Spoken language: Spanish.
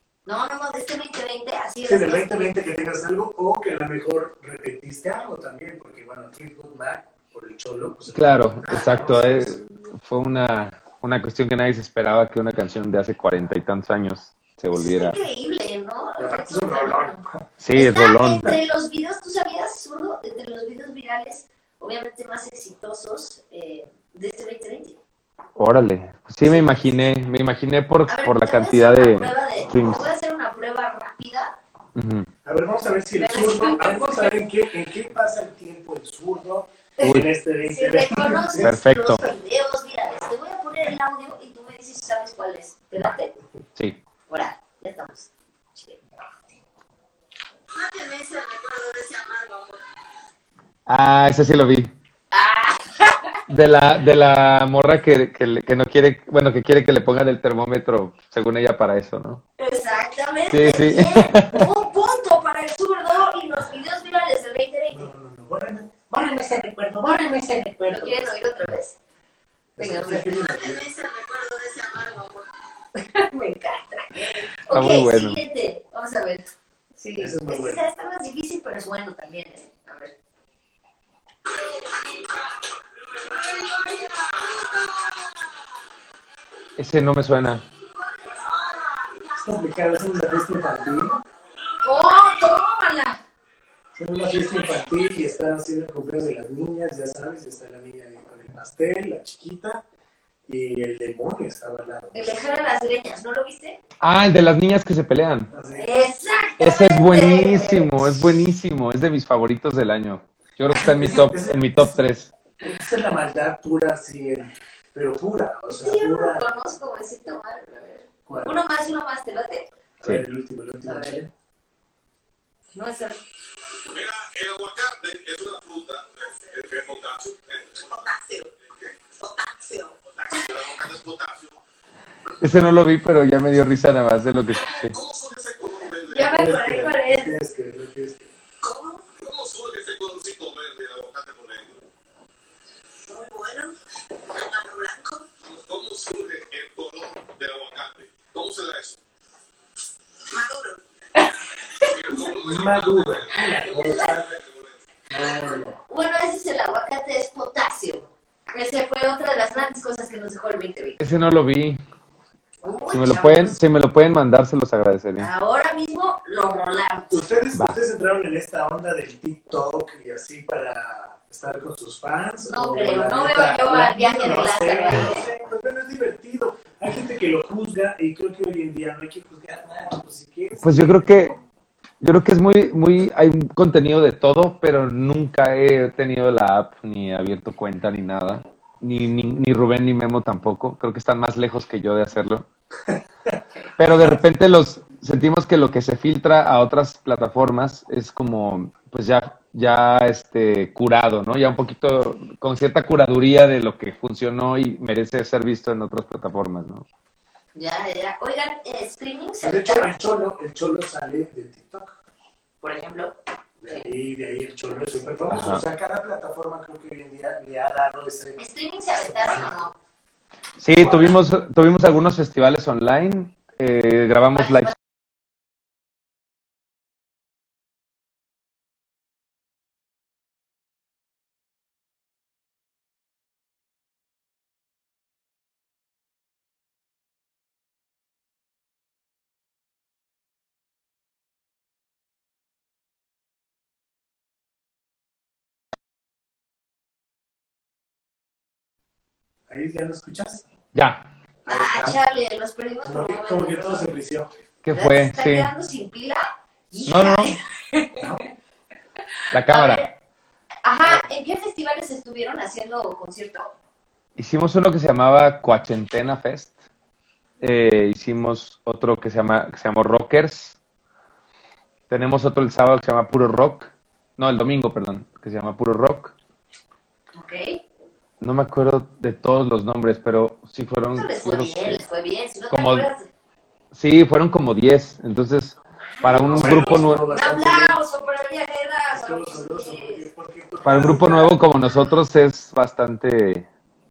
No, no, no, de este 2020, así este Sí, es. del 2020 que tengas algo o que a lo mejor repetiste algo también, porque bueno, Fleetwood Mac por el cholo. Pues, Claro, exacto. eh, Entonces, fue una, una cuestión que nadie se esperaba que una canción de hace cuarenta y tantos años se volviera. Es increíble, ¿no? Es un rolón. Sí, es Está rolón. Entre los videos, ¿tú sabías, Zurdo? Entre los videos virales, obviamente más exitosos eh, de este 2020. Órale. Sí, me imaginé, me imaginé por, A ver, por la te voy a cantidad hacer de una prueba de- streams. Voy a hacer una prueba rápida. Ujú. A ver, vamos a ver si el zurdo, a ver, vamos a ver en qué, en qué pasa el tiempo el zurdo en este Si 2020. reconoces Perfecto. los videos virales, te voy a poner el audio y tú me dices si sabes cuál es. ¿Te late? Sí. Ahora, ya estamos. Máteme ese recuerdo de ese amargo amor. Ah, ese sí lo vi. De la, de la morra que, que, le- que no quiere, bueno, que quiere que le pongan el termómetro, según ella, para eso, ¿no? Exactamente. Sí, sí. bien. Un punto para el zurdo y los videos virales del 2020. Bórrame ese recuerdo, bórrame ese ¿Lo recuerdo. quieren oír otra vez? Venga, hombre. Máteme ese recuerdo de ese amargo amor. Me encanta. Está ok, muy bueno. siguiente. Vamos a ver. Sí, Ese es muy este bueno. está más difícil, pero es bueno también. ¿eh? A ver. Ese no me suena. Es complicado, es una fiesta infantil. ¡Oh, tómala! Es una fiesta infantil y están haciendo el cumpleaños de las niñas, ya sabes, está la niña ahí con el pastel, la chiquita, y el demonio estaba al lado. El dejar a las leñas, ¿no lo viste? Ah, el de las niñas que se pelean. Así, Exacto. Ese es buenísimo, es buenísimo. Es de mis favoritos del año. Yo creo que está en mi top, en mi top 3. Esa es la maldad pura, así, eh, pero pura, o sea, Sí, yo no pura. lo conozco, ese tomar. A ver. ¿Cuál? Uno más, uno más, te late. A ver, el último, el último. A ver. No es el. Mira, el aguacate es una fruta eh, que es potasio. eh, Potasio. Potasio. El aguacate es potasio. Ese no lo vi, pero ya me dio risa nada más de lo que escuché. ¿Cómo surge ese color verde? Ya me Este, acordé cuál es. Tienes que verlo, tienes que verlo. ¿Cómo? ¿Cómo surge ese colorcito verde del aguacate por dentro? Muy bueno. Amargo blanco. ¿Cómo surge el color del aguacate? ¿Cómo se da eso? Maduro. El color del Maduro. aguacate por No, dentro. no. Bueno, ese es el aguacate, es potasio. Esa fue otra de las grandes cosas que nos dejó el 2020. Ese no lo vi. Uy, Si me lo chavos, pueden, si me lo pueden mandar, se los agradecería. Ahora mismo lo rolamos. ¿Ustedes, Va. ¿Ustedes entraron en esta onda del TikTok y así para estar con sus fans? No ¿O creo, la no neta, veo yo la al viaje neta de no la sé, cerveza. no sé, pues, bueno, es divertido. Hay gente que lo juzga y creo que hoy en día no hay que juzgar nada. Pues si quieres, Pues yo creo que yo creo que es muy muy hay un contenido de todo, pero nunca he tenido la app ni he abierto cuenta ni nada. Ni, ni, ni Rubén ni Memo tampoco, creo que están más lejos que yo de hacerlo. Pero de repente los sentimos que lo que se filtra a otras plataformas es como pues ya ya este curado, ¿no? Ya un poquito con cierta curaduría de lo que funcionó y merece ser visto en otras plataformas, ¿no? Ya, ya. Oigan, eh, streaming de hecho, cercano, el cholo, el cholo sale de TikTok. por ejemplo. De ahí, de ahí el chorro es súper famoso. O sea, cada plataforma creo que hoy en día le ha dado ese. ¿Streaming se aventaron o no? Sí, tuvimos, tuvimos algunos festivales online, eh, grabamos live. Ahí ya lo escuchas. Ya, Ah, chale, los perdimos Como por que, como que todo se frició. ¿qué fue? ¿Está Sí. quedando sin pila? No, no, no. La cámara. Ajá, ¿en qué festivales estuvieron haciendo concierto? Hicimos uno que se llamaba Coachentena Fest. Eh, hicimos otro que se, llama, que se llamó Rockers. Tenemos otro el sábado que se llama Puro Rock. No, el domingo, perdón, que se llama Puro Rock. ¿Ok? No me acuerdo de todos los nombres, pero sí fueron... Eso les fue creo que- bien, les fue bien. Si no Como- te acuerdas, Sí, fueron como 10. Entonces, para un grupo nuevo... un aplauso para viajeras. Para un grupo nuevo como nosotros es bastante,